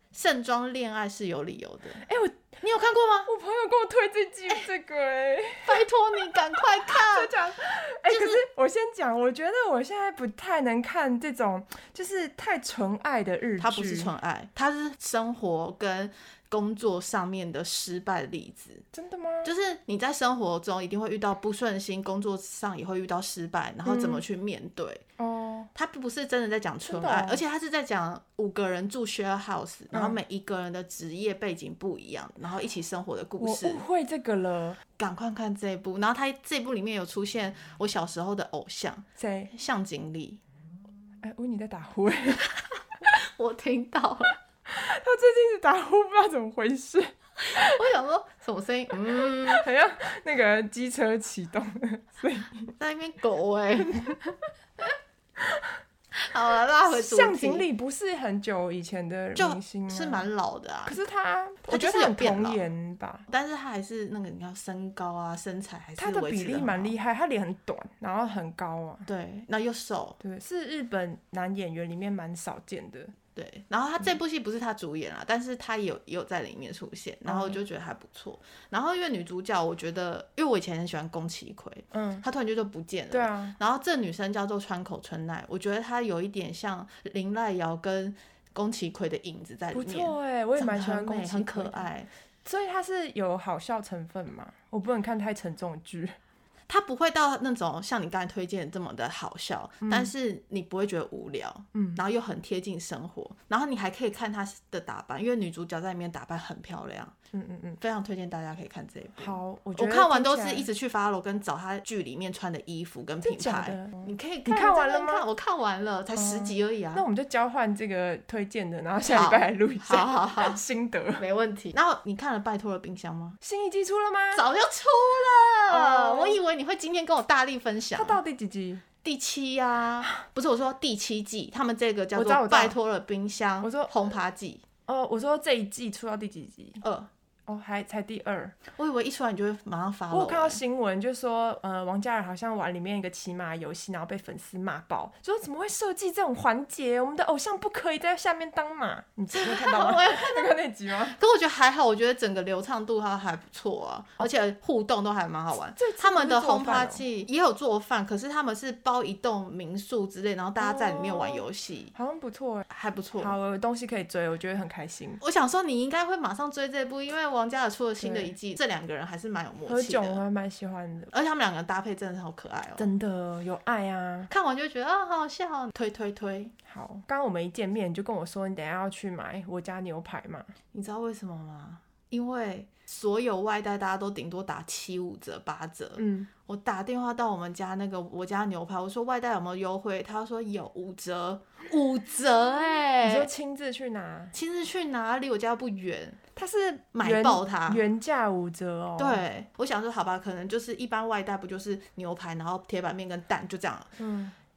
盛装恋爱》是有理由的。哎、我你有看过吗？ 我朋友跟我推这剧这个哎、拜托你赶快看就！讲，哎、可是我先讲，我觉得我现在不太能看这种就是太纯爱的日剧，它不是纯爱，它是生活跟工作上面的失败例子。真的吗？就是你在生活中一定会遇到不顺心，工作上也会遇到失败，然后怎么去面对。哦，他不是真的在讲纯嗯真的爱，哦而且他是在讲五个人住 share house，、然后嗯每一个人的职业背景不一样，然后一起生活的故我事误。会这个了，赶快看这一部，然后他这一部里面有出现我小时候的偶像谁？向 井理，哎，维尼在打呼，哎 我听到了，他最近是打呼，不知道怎么回事， 我想说什么声音？嗯，好像那个机车启动了，所以在那边狗 哎、好了，拉回主向题井理不是很久以前的明星吗就是，蛮老的啊，可是他，他我就觉得是他有很变老童颜吧，但是他还是那个，你看身高啊、身材还是他的维持比得例很蛮好厉害，他脸很短，然后很高啊。对，那又瘦，对，是日本男演员里面蛮少见的。对。然后他嗯这部戏不是他主演啦，啊但是他也有也有在里面出现，然后哦我就觉得还不错。然后因为女主角，我觉得因为我以前很喜欢宫崎葵，嗯，她突然就就不见了。对啊，然后这女生叫做川口春奈，我觉得她有一点像林濑遥跟宫崎葵的影子在里不面，错哎，我也长得蛮喜欢很宫美，崎很可葵的。爱。所以它是有好笑成分嘛？我不能看太沉重的剧，它不会到那种像你刚才推荐的这么的好笑，但是你不会觉得无聊，嗯，然后又很贴近生活，然后你还可以看她的打扮，因为女主角在里面打扮很漂亮，嗯嗯嗯。非常推荐大家可以看这一部。好，我觉我得看完都听起是来一直去 follow 跟找她剧里面穿的衣服跟真品的假牌。的。你可以你看完真的了吗哦看我看完了，才十集而已啊。那我们就交换这个推荐的，然后下礼拜来录一好下好好， 心得。没问题。然后你看了《拜托了冰箱》吗？新一季出了吗？早就出了哦我以为你会今天跟我大力分享它。到第几集？第七呀、 不是我说第七季，他们这个叫我知做道《我知道拜托了冰箱》，我说红爬季哦，我说这一季出到第几集？二。哦，还才第二。我以为一出来你就会马上发我有看到了。新闻，就说呃，王嘉尔好像玩里面一个骑马游戏，然后被粉丝骂爆，就说怎么会设计这种环节？我们的偶像不可以在下面当马。 你你有看到吗？我有 你有看那集吗？可我觉得还好，我觉得整个流畅度它还不错啊，而且互动都还蛮好玩。哦这次他们的不是做轰饭趴哦季也有做饭，可是他们是包一栋民宿之类，然后大家在里面玩游戏，好像不错哎。还不错。好，我有东西可以追，我觉得很开心。我想说你应该会马上追这部，因为王嘉尔出了新的对一季，这两个人还是蛮有默何契炅我的，还蛮喜欢的，而且他们两个人搭配真的是好可爱哦、真的有爱啊。看完就觉得啊，好好笑哦，推推推，好，刚刚我们一见面你就跟我说你等一下要去买我家牛排嘛，你知道为什么吗？因为所有外带大家都顶多打七五折、八折。嗯，我打电话到我们家那个我家牛排，我说外带有没有优惠？他说有五折，五折你哎、就亲自去拿，亲自去哪里？我家不远，它是买原爆它。原价五折哦。，对，我想说好吧，可能就是一般外带不就是牛排，然后铁板面跟蛋就这样了。嗯，